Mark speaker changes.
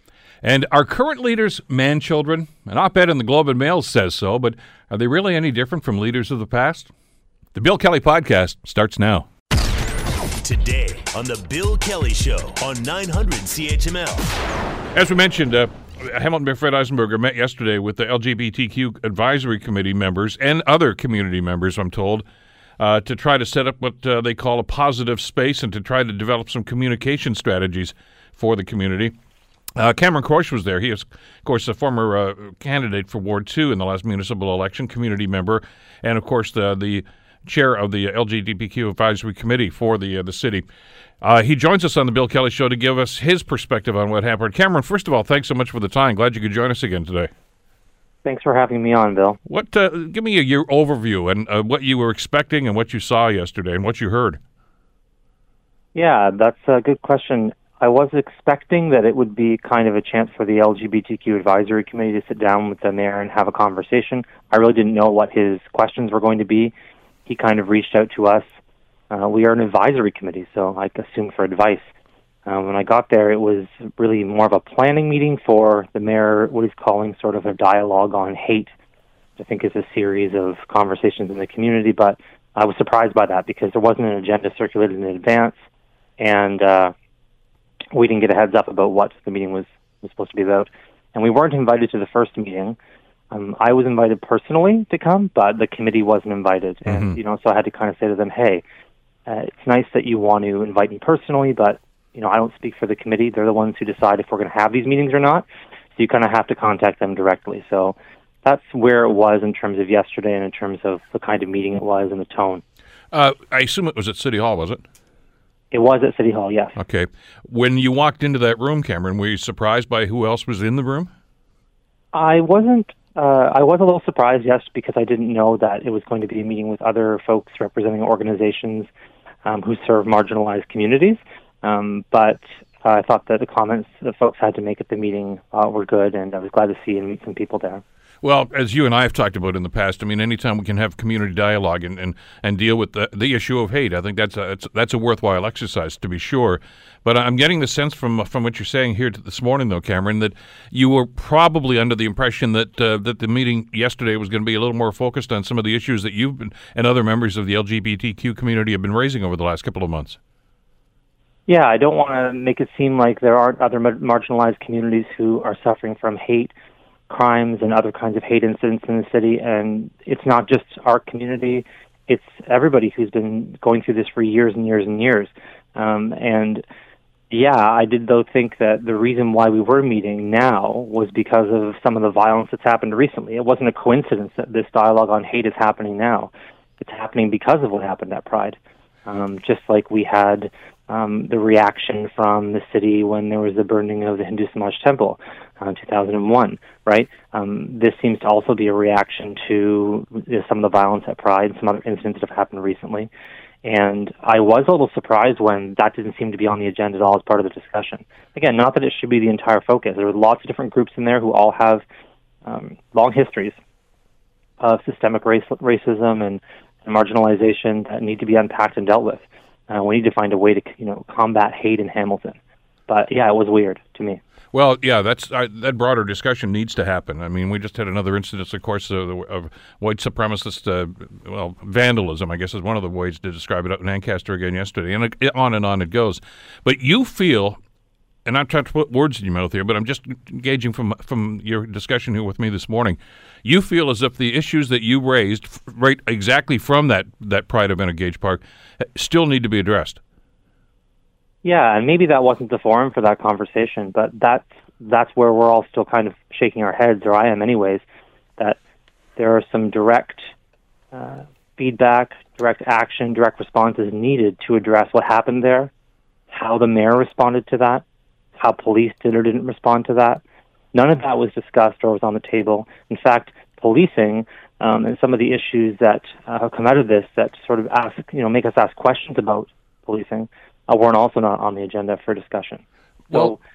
Speaker 1: And are current leaders man children? An op ed in the Globe and Mail says so, but are they really any different from leaders of the past? The Bill Kelly Podcast starts now.
Speaker 2: Today on The Bill Kelly Show on 900 CHML.
Speaker 1: As we mentioned, uh, Hamilton Mayor Fred Eisenberger met yesterday with the LGBTQ advisory committee members and other community members, I'm told, uh, to try to set up what uh, they call a positive space and to try to develop some communication strategies for the community. Uh, Cameron Kroetsch was there. He is, of course, a former uh, candidate for Ward 2 in the last municipal election, community member, and, of course, the, the chair of the LGBTQ advisory committee for the uh, the city. Uh, he joins us on the Bill Kelly Show to give us his perspective on what happened. Cameron, first of all, thanks so much for the time. Glad you could join us again today.
Speaker 3: Thanks for having me on, Bill.
Speaker 1: What? Uh, give me a, your overview and uh, what you were expecting and what you saw yesterday and what you heard.
Speaker 3: Yeah, that's a good question. I was expecting that it would be kind of a chance for the LGBTQ advisory committee to sit down with the mayor and have a conversation. I really didn't know what his questions were going to be he kind of reached out to us. Uh, we are an advisory committee, so I assume for advice. Um, when I got there, it was really more of a planning meeting for the mayor, what he's calling sort of a dialogue on hate. which I think is a series of conversations in the community, but I was surprised by that because there wasn't an agenda circulated in advance, and uh, we didn't get a heads up about what the meeting was, was supposed to be about. And we weren't invited to the first meeting, um, I was invited personally to come, but the committee wasn't invited, and
Speaker 1: Mm-hmm.
Speaker 3: you know, so I had to kind of say to them, "Hey, uh, it's nice that you want to invite me personally, but you know, I don't speak for the committee. They're the ones who decide if we're going to have these meetings or not. So you kind of have to contact them directly." So that's where it was in terms of yesterday, and in terms of the kind of meeting it was and the tone.
Speaker 1: Uh, I assume it was at City Hall, was it?
Speaker 3: It was at City Hall, yes.
Speaker 1: Okay. When you walked into that room, Cameron, were you surprised by who else was in the room?
Speaker 3: I wasn't. Uh, I was a little surprised, yes, because I didn't know that it was going to be a meeting with other folks representing organizations um, who serve marginalized communities. Um, but I thought that the comments that folks had to make at the meeting uh, were good, and I was glad to see and meet some people there.
Speaker 1: Well, as you and I have talked about in the past, I mean, anytime we can have community dialogue and, and, and deal with the, the issue of hate, I think that's a, that's a worthwhile exercise, to be sure. But I'm getting the sense from from what you're saying here this morning, though, Cameron, that you were probably under the impression that uh, that the meeting yesterday was going to be a little more focused on some of the issues that you've been and other members of the LGBTQ community have been raising over the last couple of months.
Speaker 3: Yeah, I don't want to make it seem like there aren't other marginalized communities who are suffering from hate crimes and other kinds of hate incidents in the city. And it's not just our community, it's everybody who's been going through this for years and years and years. Um, and yeah, I did though think that the reason why we were meeting now was because of some of the violence that's happened recently. It wasn't a coincidence that this dialogue on hate is happening now. It's happening because of what happened at Pride. Um, just like we had um, the reaction from the city when there was the burning of the Hindu Samaj temple uh, 2001, right? Um, this seems to also be a reaction to some of the violence at Pride, and some other incidents that have happened recently. And I was a little surprised when that didn't seem to be on the agenda at all as part of the discussion. Again, not that it should be the entire focus. There were lots of different groups in there who all have um, long histories of systemic race, racism and, and marginalization that need to be unpacked and dealt with. Uh, we need to find a way to, you know, combat hate in Hamilton. But yeah, it was weird to me.
Speaker 1: Well, yeah, that's uh, that broader discussion needs to happen. I mean, we just had another incident, of course, of, of white supremacist, uh, well, vandalism. I guess is one of the ways to describe it in Ancaster again yesterday, and it, on and on it goes. But you feel, and I'm trying to put words in your mouth here, but I'm just engaging from from your discussion here with me this morning. You feel as if the issues that you raised, right, exactly from that that Pride event at Gage Park, still need to be addressed.
Speaker 3: Yeah, and maybe that wasn't the forum for that conversation, but that's that's where we're all still kind of shaking our heads, or I am, anyways. That there are some direct uh, feedback, direct action, direct responses needed to address what happened there, how the mayor responded to that, how police did or didn't respond to that. None of that was discussed or was on the table. In fact, policing um, and some of the issues that uh, have come out of this that sort of ask, you know, make us ask questions about policing uh, weren't also not on the agenda for discussion. So
Speaker 1: Well-